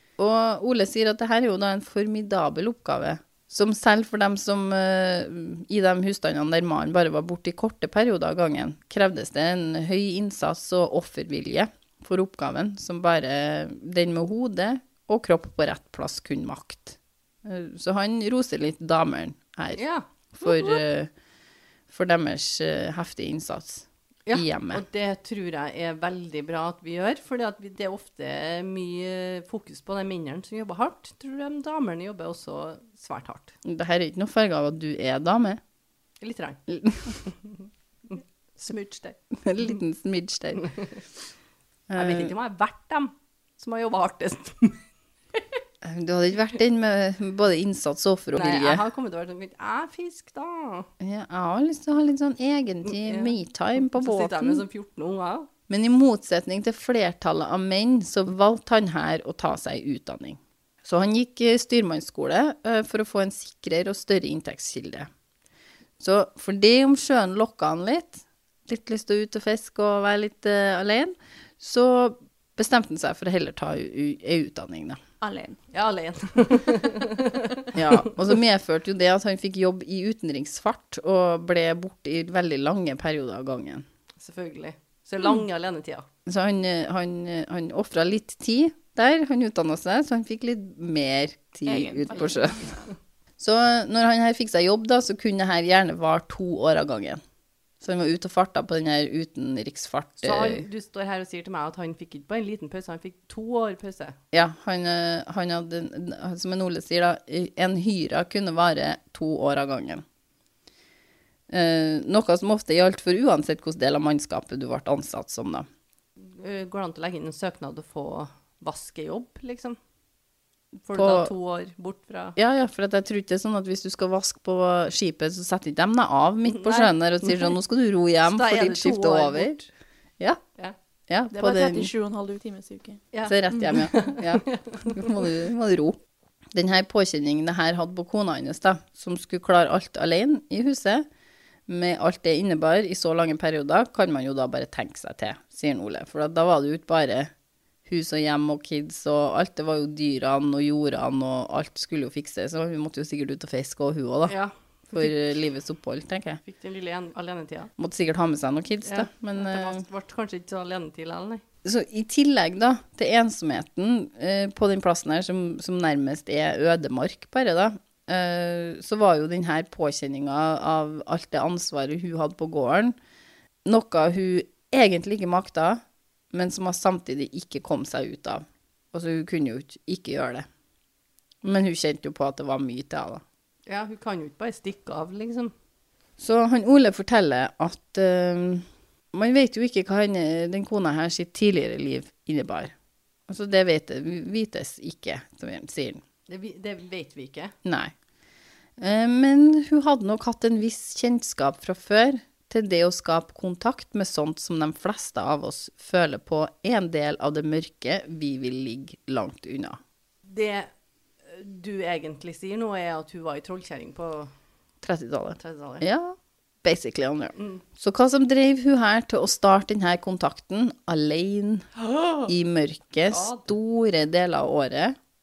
Og Ole sier at det her er jo da en formidabel oppgave, som selv for dem som eh, i de husstandene der mannen bare var borte i korte perioder av gangen, krevdes det en høy innsats og offervilje for oppgaven, som bare den med hodet og kropp på rett plass kunne makte. Eh, Så han roser litt damene her Ja. for, eh, for deres eh, heftige innsats Ja, i hjemmet. Og det tror jeg er veldig bra at vi gjør, for det er ofte mye fokus på de mennene som jobber hardt. Tror de damene jobber også svært hardt. Dette er ikke noe farge av at du er dame. Litt. rann. Smudge der. En liten smidge der. Jeg vet ikke om jeg har vært dem som har jobba hardest. Eh, Du hadde ikke vært den med både innsats og offer og Nei, vilje. jeg har kommet til å være sånn Jeg fisk, da. Ja, jeg har lyst til å ha litt sånn egentid Ja. me-time på Så sitter jeg båten. med sånn 14 unger. Men i motsetning til flertallet av menn, så valgte han her å ta seg utdanning. Så han gikk eh, styrmannsskole eh, for å få en sikrere og større inntektskilde. Så for det om sjøen lokka han litt, litt lyst til å ut og fiske og være litt eh, alene, så bestemte han seg for å heller ta u- u- ei utdanning, da. Alene. Jeg er alene. Ja, og så medførte jo det at han fikk jobb i utenriksfart og ble borte i veldig lange perioder av gangen. Selvfølgelig. Så lange alenetider. Så han, eh, han, eh, han ofra litt tid der, han utdanna seg, så han fikk litt mer tid Egentlig. ut på sjøen. Så eh, når han her fikk seg jobb, da, så kunne det her gjerne vare to år av gangen. Så han var ute og farta på den her utenriksfart. Så han, eh, du står her og sier til meg at han fikk ikke bare en liten pause, han fikk to år pause. Ja, han, eh, han hadde, en- som en Ole sier da, en hyra kunne vare to år av gangen. Eh, noe som ofte gjaldt for uansett hvilken del av mannskapet du ble ansatt som da. Eh, Går det an til å legge inn en søknad og få vaskejobb, liksom? Får du På- da to år bort fra Ja, ja, for at jeg tror ikke det er sånn at hvis du skal vaske på skipet, så setter ikke dem deg av midt på Nei. sjøen der og sier sånn, nå skal du ro hjem, Så da for er ditt det to skifte år er over. bort. Ja, Ja. ja. Det på var den- 37,5 timers uke. Ja. Så rett hjem, ja. ja. Da må du, må du ro. Denne påkjenningen det her hadde på kona hennes, da, som skulle klare alt alene i huset, med alt det innebar i så lange perioder, kan man jo da bare tenke seg til, sier han Ole. For at da var det jo ikke bare hus og hjem og kids og alt, det var jo dyrene og jordene og alt skulle jo fikses. Så vi måtte jo sikkert ut og fiske og hun òg, da. ja. For eh, livets opphold, tenker jeg. Fikk den lille en- alenetida. Måtte sikkert ha med seg noen kids, da. Ja, Men det eh, var, ble kanskje ikke så alenetid likevel, nei. så i tillegg da, til ensomheten eh, på den plassen her, som, som nærmest er ødemark bare da, eh, så var jo denne påkjenninga av alt det ansvaret hun hadde på gården, noe hun egentlig ikke makta, men som hun samtidig ikke kom seg ut av. Altså, hun kunne jo ikke- ikke gjøre det. Men hun kjente jo på at det var mye til henne. da. Ja, hun kan jo ikke bare stikke av, liksom. Så han Ole forteller at eh, man vet jo ikke hva henne, den kona her sitt tidligere liv innebar. Altså det vet, vites ikke, som han sier. han. Det, vi- det vet vi ikke. Nei. Eh, men hun hadde nok hatt en viss kjennskap fra før til det å skape kontakt med sånt som de fleste av oss føler på er en del av det mørke vi vil ligge langt unna. Det eh, du egentlig sier nå, er at hun var ei trollkjerring på 30-tallet. 30-tallet. Ja, basically han gjør. Mm. Så hva som drev hun her til å starte denne kontakten alene i mørket God. store deler av året,